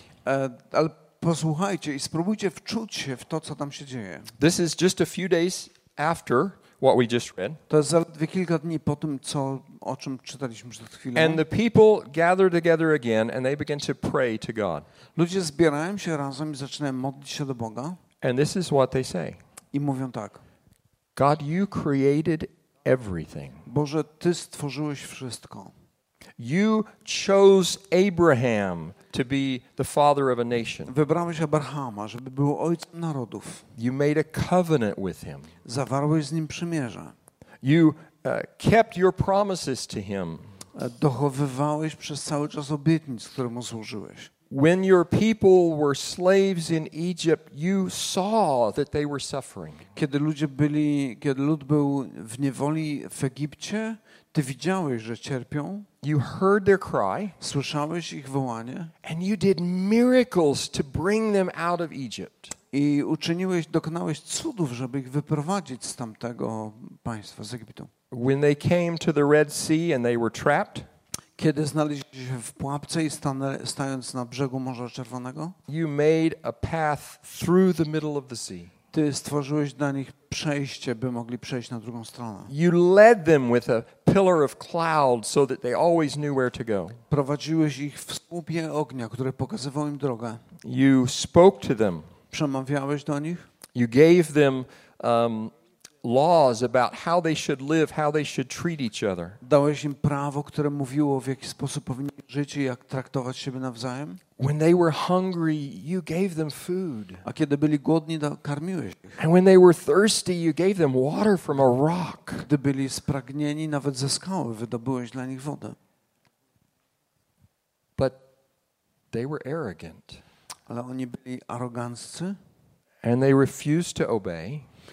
E, Ale posłuchajcie i spróbujcie wczuć się w to, co tam się dzieje. This is just a few days after what we just read. To jest zaledwie kilka dni po tym, co, o czym czytaliśmy przed chwilą. And the people gather together again and they begin to pray to God. Ludzie zbierają się razem i zaczynają modlić się do Boga And this is what they say i mówią tak. God, you created everything. Boże, Ty stworzyłeś wszystko. You chose Abraham to be the father of a nation. Wybrałeś Abrahama, żeby był ojcem narodów. You made a covenant with him. Zawarłeś z nim przymierze. You uh, kept your promises to him. E, Dochowywałeś przez cały czas obietnic, które mu złożyłeś. When your people were slaves in Egypt, you saw that they were suffering. Kiedy ludzie byli, kiedy lud był w niewoli w Egipcie, Ty widziałeś, że cierpią, You heard their cry, słyszałeś ich wołanie and you did miracles to bring them out of Egypt. i uczyniłeś, dokonałeś cudów, żeby ich wyprowadzić z tamtego państwa, z Egiptu. When they came to the Red Sea and they were trapped, Kiedy znaleźli się w pułapce i stanę, stając na brzegu Morza Czerwonego, you made a path through the middle of the sea. Ty stworzyłeś dla nich przejście, by mogli przejść na drugą stronę. You led them with a pillar of cloud so that they always knew where to go. Prowadziłeś ich w słupie ognia, który pokazywał im drogę. You spoke to them. Przemawiałeś do nich, You gave them um, laws about how they should live, how they should treat each other. dałeś im prawo, które mówiło, w jaki sposób powinni żyć i jak traktować siebie nawzajem. When they were hungry, you gave them food. A kiedy byli głodni, da- karmiłeś ich. And when they were thirsty, you gave them water from a rock. Gdy byli spragnieni, nawet ze skały wydobyłeś dla nich wodę. But they were arrogant Ale oni byli aroganccy, and they refused to obey.